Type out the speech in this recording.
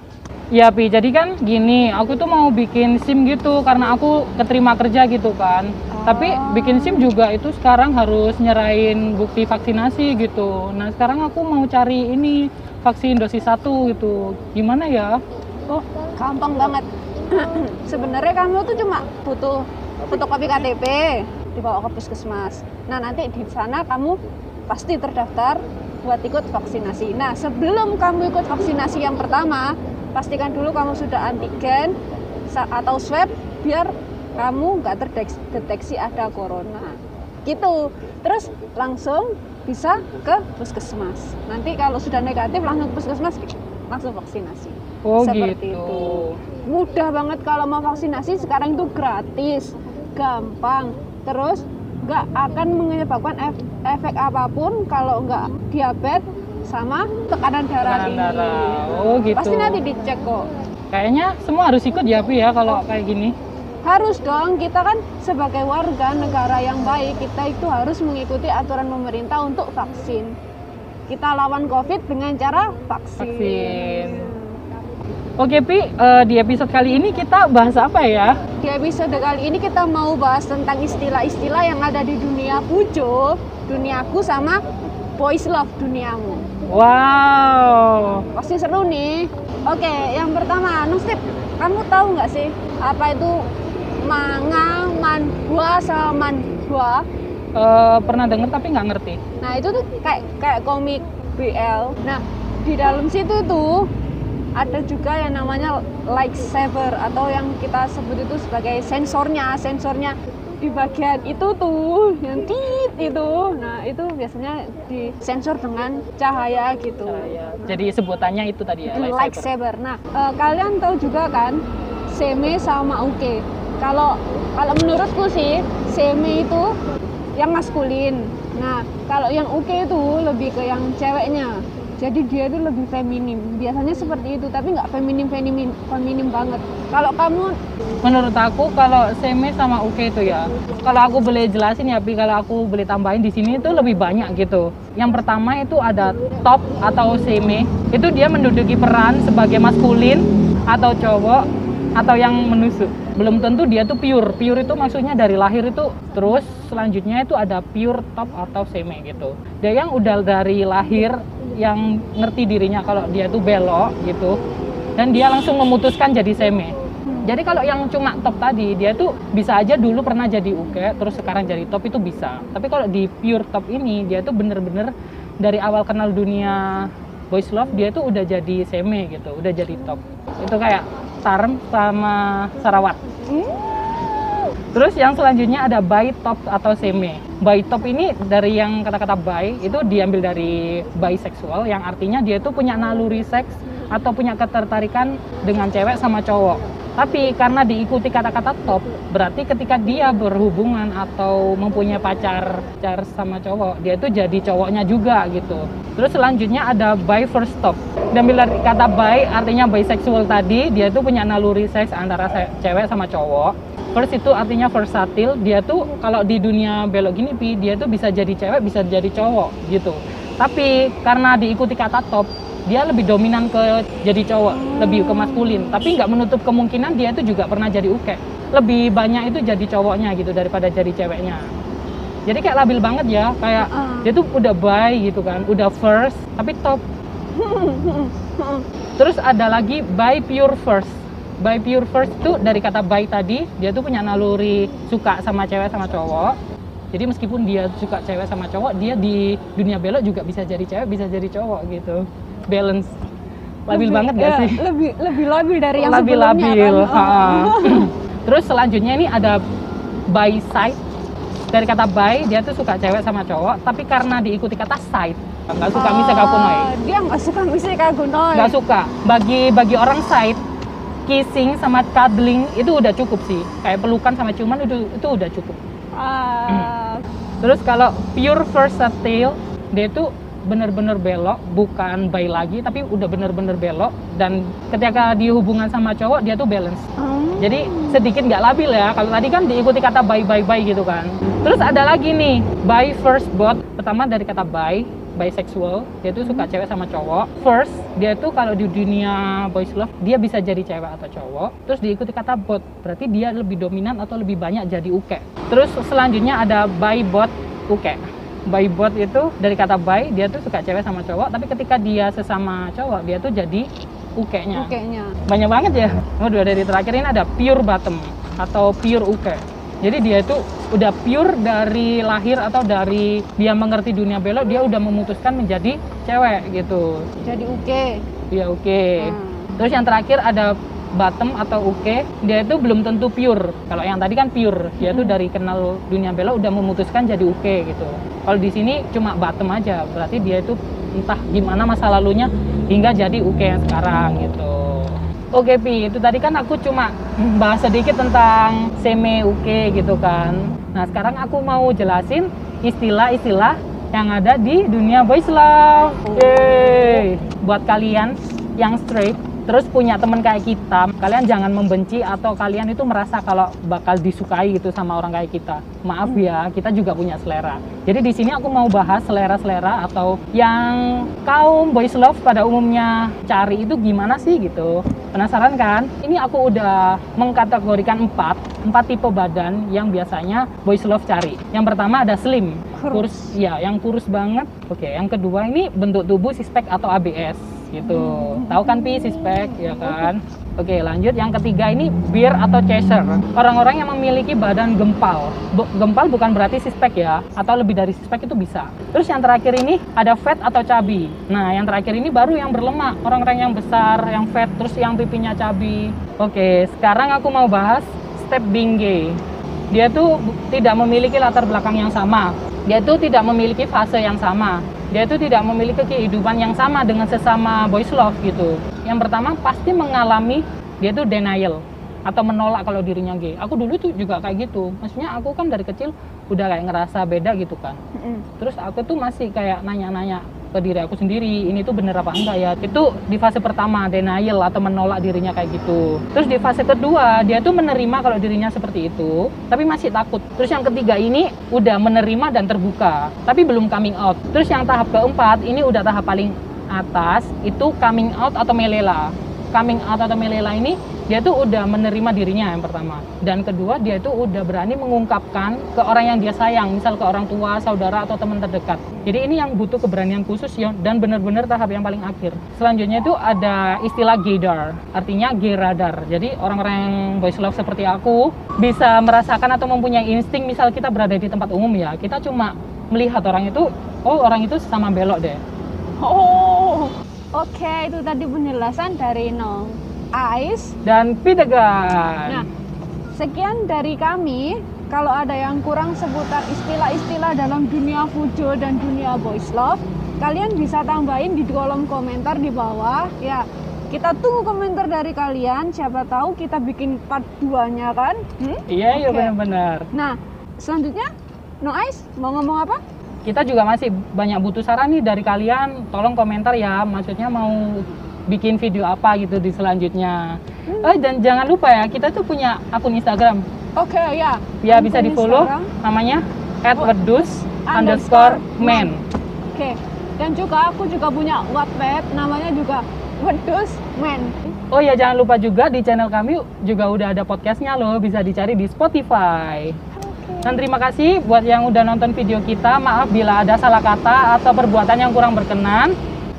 Ya Pi, jadi kan gini, aku tuh mau bikin SIM gitu karena aku keterima kerja gitu kan. Tapi bikin SIM juga itu sekarang harus nyerahin bukti vaksinasi gitu. Nah sekarang aku mau cari ini vaksin dosis satu gitu. Gimana ya? Oh, gampang banget. Sebenarnya kamu tuh cuma butuh fotokopi KTP dibawa ke puskesmas. Nah, nanti di sana kamu pasti terdaftar buat ikut vaksinasi. Nah, sebelum kamu ikut vaksinasi yang pertama, pastikan dulu kamu sudah antigen atau swab biar kamu nggak terdeteksi ada corona. Gitu. Terus langsung bisa ke puskesmas. Nanti kalau sudah negatif langsung ke puskesmas langsung vaksinasi. Oh Seperti gitu. itu. Mudah banget kalau mau vaksinasi sekarang itu gratis, gampang, terus nggak akan menyebabkan ef- efek apa pun kalau nggak diabetes sama tekanan darah Tekanan tinggi. darah. Oh gitu. Pasti nanti dicek kok. Kayaknya semua harus ikut ya Pi ya kalau kayak gini. Harus dong, kita kan sebagai warga negara yang baik, kita itu harus mengikuti aturan pemerintah untuk vaksin. Kita lawan COVID dengan cara vaksin. Vaksin. Oke Pi, eh, di episode kali ini kita bahas apa ya? Di episode kali ini kita mau bahas tentang istilah-istilah yang ada di dunia pujo, duniaku sama boys love duniamu. Wow. Pasti seru nih. Oke, yang pertama, Nustip, kamu tahu nggak sih apa itu manga, manhwa, sama manhwa? Eh, pernah denger tapi nggak ngerti. Nah itu tuh kayak kayak komik BL. Nah di dalam situ tuh ada juga yang namanya lightsaber atau yang kita sebut itu sebagai sensornya. Sensornya di bagian itu tuh yang tit itu. Nah itu biasanya disensor dengan cahaya gitu. Jadi sebutannya itu tadi ya. Lightsaber. lightsaber. Nah eh, kalian tahu juga kan seme sama uke. Kalau kalau menurutku sih seme itu yang maskulin. Nah, kalau yang uke itu lebih ke yang ceweknya. Jadi dia itu lebih feminim. Biasanya seperti itu, tapi nggak feminim feminim feminim banget. Kalau kamu Menurut aku kalau seme sama uke itu ya, kalau aku boleh jelasin ya, Pi, kalau aku boleh tambahin di sini itu lebih banyak gitu. Yang pertama itu ada top atau seme, itu dia menduduki peran sebagai maskulin atau cowok atau yang menusuk. Belum tentu dia tuh pure. Pure itu maksudnya dari lahir itu terus selanjutnya itu ada pure top atau seme gitu. Dia yang udah dari lahir yang ngerti dirinya kalau dia tuh belok gitu dan dia langsung memutuskan jadi seme. Jadi kalau yang cuma top tadi, dia tuh bisa aja dulu pernah jadi uke, terus sekarang jadi top itu bisa. Tapi kalau di pure top ini, dia tuh bener-bener dari awal kenal dunia boys love, dia tuh udah jadi seme gitu, udah jadi top. Itu kayak Sarem sama Sarawat. Terus yang selanjutnya ada bi top atau seme. Bi top ini dari yang kata-kata bi itu diambil dari bisexual yang artinya dia itu punya naluri seks atau punya ketertarikan dengan cewek sama cowok. Tapi karena diikuti kata-kata top, berarti ketika dia berhubungan atau mempunyai pacar pacar sama cowok, dia itu jadi cowoknya juga gitu. Terus selanjutnya ada bi first top. Diambil dari kata bi artinya bisexual tadi, dia itu punya naluri seks antara cewek sama cowok. First itu artinya versatile, dia tuh kalau di dunia belok gini pi, dia tuh bisa jadi cewek, bisa jadi cowok gitu. Tapi karena diikuti kata top, dia lebih dominan ke jadi cowok, lebih ke maskulin. Tapi nggak menutup kemungkinan dia itu juga pernah jadi uke. Lebih banyak itu jadi cowoknya gitu daripada jadi ceweknya. Jadi kayak labil banget ya, kayak Ah. dia tuh udah bi gitu kan, udah first, tapi top. Terus ada lagi by pure first. By pure first itu dari kata by tadi, dia tuh punya naluri suka sama cewek sama cowok. Jadi meskipun dia suka cewek sama cowok, dia di dunia belok juga bisa jadi cewek, bisa jadi cowok gitu. Balance. Labil Lebih- banget gak ya, sih? Lebih lebih labil dari yang labil sebelumnya labil. kan? Oh. Terus selanjutnya ini ada by side. Dari kata by dia tuh suka cewek sama cowok, tapi karena diikuti kata side, nggak suka mise kakunoi. Oh, Dia nggak suka mise kagunoi. nggak suka bagi bagi orang side kissing sama cuddling itu udah cukup sih kayak pelukan sama ciuman itu itu udah cukup Ah, terus kalau pure versatile dia itu bener-bener belok, bukan baik lagi, tapi udah bener-bener belok. Dan ketika di hubungan sama cowok, dia tuh balance. Hmm. Jadi sedikit nggak labil ya. Kalau tadi kan diikuti kata bye bye bye gitu kan. Terus ada lagi nih, by first bot. Pertama dari kata by, bisexual. Dia tuh suka cewek sama cowok. First, dia tuh kalau di dunia boys love, dia bisa jadi cewek atau cowok. Terus diikuti kata bot, berarti dia lebih dominan atau lebih banyak jadi uke. Terus selanjutnya ada by bot uke. By bot itu dari kata by, dia tuh suka cewek sama cowok. Tapi ketika dia sesama cowok, dia tuh jadi uke-nya Oke-nya. banyak banget ya. Waduh dari terakhir ini ada pure bottom atau pure uke. Jadi dia itu udah pure dari lahir atau dari dia mengerti dunia belok dia udah memutuskan menjadi cewek gitu. Jadi oke. Ya oke. Hmm. Terus yang terakhir ada bottom atau uke, dia itu belum tentu pure. Kalau yang tadi kan pure, dia tuh Mm-mm. dari kenal dunia belok udah memutuskan jadi uke gitu. Kalau di sini cuma bottom aja, berarti dia itu entah gimana masa lalunya hingga jadi uke yang sekarang gitu. Oke Pi, itu tadi kan aku cuma bahas sedikit tentang seme uke gitu kan. Nah sekarang aku mau jelasin istilah-istilah yang ada di dunia boys love. Yeay. Buat kalian yang straight terus punya temen kayak kita, kalian jangan membenci atau kalian itu merasa kalau bakal disukai gitu sama orang kayak kita. Maaf ya, kita juga punya selera. Jadi di sini aku mau bahas selera-selera atau yang kaum boys love pada umumnya cari itu gimana sih gitu. Penasaran kan? Ini aku udah mengkategorikan empat, empat tipe badan yang biasanya boys love cari. Yang pertama ada slim, Kurus. kurus, ya, yang kurus banget. Oke, yang kedua ini bentuk tubuh sispek atau ABS gitu. Tahu kan pi sispek ya kan? Oke, lanjut yang ketiga ini beer atau chaser. Orang-orang yang memiliki badan gempal. Gempal bukan berarti sispek ya, atau lebih dari sispek itu bisa. Terus yang terakhir ini ada fat atau cabi. Nah, yang terakhir ini baru yang berlemak. Orang-orang yang besar, yang fat, terus yang pipinya cabi. Oke, sekarang aku mau bahas step being gay. Dia tuh tidak memiliki latar belakang yang sama. Dia tuh tidak memiliki fase yang sama. Dia tuh tidak memiliki kehidupan yang sama dengan sesama boys love gitu. Yang pertama pasti mengalami dia tuh denial atau menolak kalau dirinya gay. Aku dulu tuh juga kayak gitu. Maksudnya aku kan dari kecil udah kayak ngerasa beda gitu kan. Terus aku tuh masih kayak nanya-nanya ke diri aku sendiri, ini tuh bener apa enggak ya? Itu di fase pertama, denial atau menolak dirinya kayak gitu. Terus di fase kedua, dia tuh menerima kalau dirinya seperti itu, tapi masih takut. Terus yang ketiga ini udah menerima dan terbuka, tapi belum coming out. Terus yang tahap keempat, ini udah tahap paling atas, itu coming out atau melela. Coming out atau melela ini dia tuh udah menerima dirinya yang pertama. Dan kedua dia itu udah berani mengungkapkan ke orang yang dia sayang misal ke orang tua saudara atau teman terdekat. Jadi ini yang butuh keberanian khusus ya dan benar-benar tahap yang paling akhir. Selanjutnya itu ada istilah gaydar artinya gay radar jadi orang-orang yang boys love seperti aku bisa merasakan atau mempunyai insting misal kita berada di tempat umum ya kita cuma melihat orang itu oh orang itu sama belok deh. Oh, oke itu tadi penjelasan dari Nong Ais. dan Pidegan Nah, sekian dari kami. Kalau ada yang kurang seputar istilah-istilah dalam dunia fujo dan dunia boys love, kalian bisa tambahin di kolom komentar di bawah. Ya, kita tunggu komentar dari kalian. Siapa tahu kita bikin part 2-nya kan? Hmm? iya iya Oke. benar-benar Nah, selanjutnya No Ais mau ngomong apa? Kita juga masih banyak butuh saran nih dari kalian. Tolong komentar ya, maksudnya mau bikin video apa gitu di selanjutnya. Hmm. Eh dan jangan lupa ya, kita tuh punya akun Instagram. Oke ya. Ya bisa di Akun follow Instagram. namanya @wedus Underscore underscore men. Oke. Dan juga aku juga punya Wattpad namanya juga Wedus Men. Oh ya jangan lupa juga di channel kami juga udah ada podcastnya loh, bisa dicari di Spotify. Dan terima kasih buat yang udah nonton video kita. Maaf bila ada salah kata atau perbuatan yang kurang berkenan.